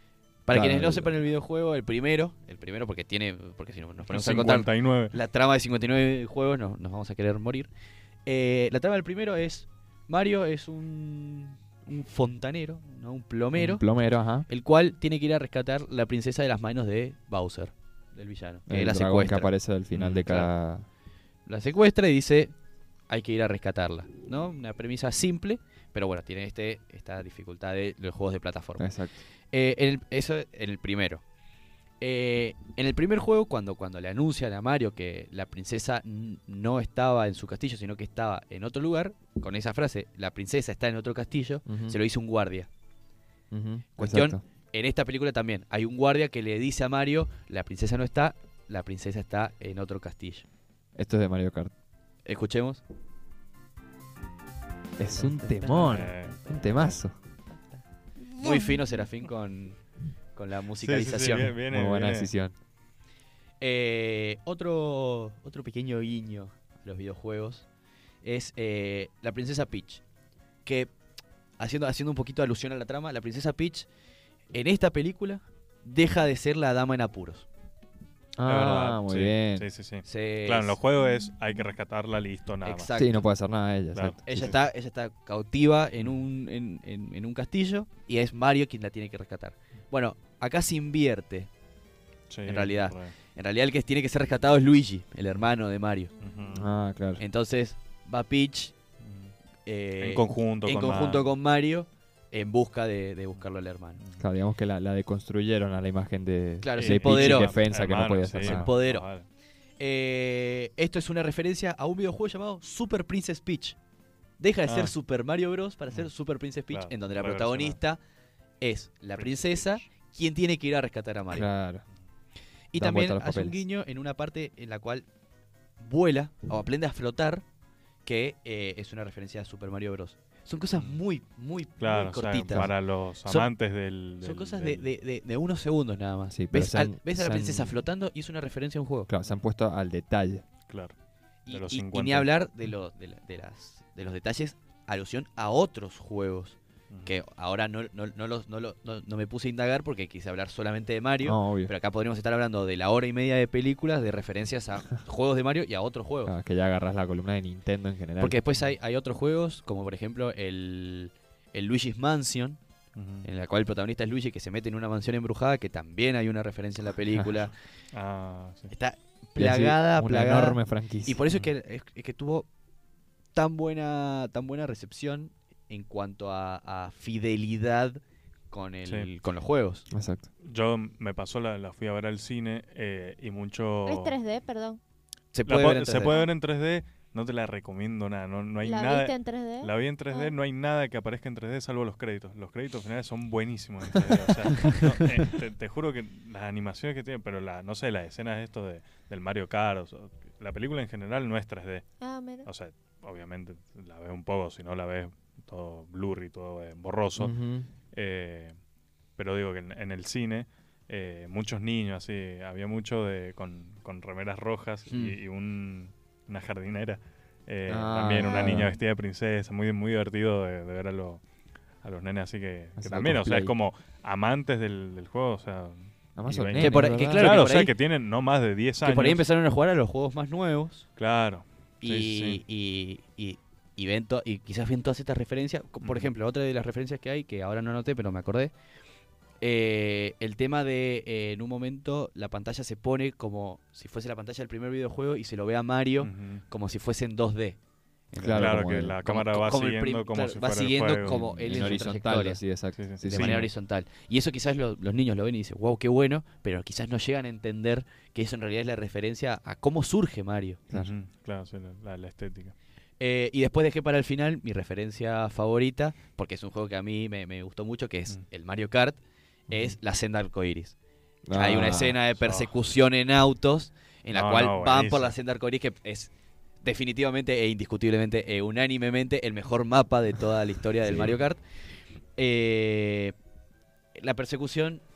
Para Claro, quienes no el- sepan el videojuego, el primero, el primero porque tiene, porque si no nos ponemos a contar 59. la trama de 59 juegos, no, nos vamos a querer morir. Eh, la trama del primero es, Mario es un, un fontanero, ¿no? un plomero, Un Plomero, ajá. el cual tiene que ir a rescatar la princesa de las manos de Bowser, del villano. que El la dragón que secuestra. aparece al final de Mm, claro. cada. La secuestra y dice, hay que ir a rescatarla. ¿no? Una premisa simple, pero bueno, tiene este, esta dificultad de los juegos de plataforma. Exacto. Eh, en el, eso en el primero. Eh, en el primer juego, cuando, cuando le anuncian a Mario que la princesa n- no estaba en su castillo, sino que estaba en otro lugar, con esa frase, la princesa está en otro castillo, Ujú. se lo dice un guardia. Ujú, Cuestión- exacto. En esta película también hay un guardia que le dice a Mario, la princesa no está, la princesa está en otro castillo. Esto es de Mario Kart. Escuchemos. Es un temón. Eh, Un temazo. Muy fino Serafín con, con la sí, sí, sí, musicalización. viene- viene- Muy buena viene- decisión. Eh, otro, otro pequeño guiño a los videojuegos es eh, la princesa Peach. Que, haciendo, haciendo un poquito alusión a la trama, la princesa Peach en esta película deja de ser la dama en apuros. la Ah, verdad, muy sí, bien. Sí, sí, sí. Se- Claro, en los juegos es hay que rescatarla, listo, nada más. Exacto. Sí, no puede hacer nada ella. Claro. Exacto. Ella, Sí, está, ella está cautiva en un, en, en- en un castillo y es Mario quien la tiene que rescatar. Bueno, acá se invierte. sí, en realidad. re. En realidad el que tiene que ser rescatado es Luigi, el hermano de Mario. Ujú. Ah, claro. Entonces va Peach. eh, en conjunto. en con conjunto Ma- con Mario en busca de, de buscarlo al hermano. Claro, digamos que la, la deconstruyeron a la imagen de, Claro, de se Peach y empoderó. defensa que no Hermano, podía hacer sí. Se nada. empoderó. podero. Ah, vale. Eh, esto es una referencia a un videojuego llamado Super Princess Peach. Deja de Ah. ser Super Mario Bros. para ser Mm. Super Princess Peach, Claro, en donde la reversionado. protagonista es la Princess princesa Peach. quien tiene que ir a rescatar a Mario. Claro. Y Dan también vuelta los hace un papeles. guiño en una parte en la cual vuela o aprende a flotar, que eh, es una referencia a Super Mario Bros. Son cosas muy, muy, muy Claro, o sea, cortitas. para los Son- amantes del, Son del- cosas de, del- de- de- de unos segundos nada más. Sí, pero ves, se han- al- ves a la se han- princesa flotando y es una referencia a un juego. Claro, se han puesto al detalle. Claro. Y, de los y- y 50. ni hablar de, lo- de, la- de las, de los detalles alusión a otros juegos. Que ahora no, no, no los, no, lo- no- no me puse a indagar porque quise hablar solamente de Mario. No, Ah, obvio. Pero acá podríamos estar hablando de la hora y media de películas, de referencias a juegos de Mario y a otros juegos. Claro, que ya agarras la columna de Nintendo en general. Porque después hay, hay otros juegos, como por ejemplo el, el Luigi's Mansion, Ujú. en la cual el protagonista es Luigi que se mete en una mansión embrujada, que también hay una referencia en la película. Ah, sí. Y Está así, plagada, una plagada. enorme franquicia. Y por eso es que, es- es que tuvo tan buena, tan buena recepción en cuanto a, a fidelidad con, el, Sí. con los juegos. Exacto. Yo me pasó, la, la fui a ver al cine eh, y mucho... Es 3D, perdón. Se La puede, po- ver en se 3D. puede ver en 3D, no te la recomiendo nada, no, no hay ¿La nada... viste en 3D? La vi en 3D, Ah. no hay nada que aparezca en 3D salvo los créditos. Los créditos finales son buenísimos. en 3D, o sea, no, eh, te, te juro que las animaciones que tienen, pero la, no sé, las escenas de esto de, del Mario Kart, o sea, la película en general no es 3D. Ah, mira. O sea, obviamente la ves un poco, si no la ves todo blurry, todo eh, borroso. Ujú. Eh, pero digo que en, en el cine, eh, muchos niños, así, había mucho de, con, con remeras rojas y- Mm. y, un- una jardinera. eh, Ah, también una claro. niña vestida de princesa, muy, muy divertido de, de ver a, lo- a los nenes, así que, que Haciendo también, o sea, es cosplay. como amantes del, del juego, o sea, Además Y son veinte. nenes, Que por- que ¿verdad? Claro claro, que o por sea, ahí- que tienen no más de 10 Que años. por ahí empezaron a jugar a los juegos más nuevos. Claro, Y, Sí, sí, y- y ven to- y quizás ven todas estas referencias. Co- Por Ujú. ejemplo, otra de las referencias que hay, que ahora no anoté, pero me acordé. eh, el tema de eh, en un momento la pantalla se pone como si fuese la pantalla del primer videojuego y se lo ve a Mario Ujú. como si fuese en 2D. Claro, claro, como que el- la Como- cámara co- va como el siguiendo prim- como claro, si va fuera el siguiendo juego. como él en su horizontal, trayectoria. así, exacto. Sí, sí, de sí. manera horizontal. Y eso quizás lo- los niños lo ven y dicen, wow, qué bueno, pero quizás no llegan a entender que eso en realidad es la referencia a cómo surge Mario. Claro. Ujú, Claro, sí, la- la- la estética. Eh, y después dejé para el final mi referencia favorita, porque es un juego que a mí me, me gustó mucho, que es Mm. el Mario Kart, es la senda arcoíris. Ah, Hay una escena de persecución en autos en la No, cual no, van por buenísimo. la senda arcoíris, que es definitivamente e indiscutiblemente, e unánimemente, el mejor mapa de toda la historia del Sí. Mario Kart. Eh, la persecución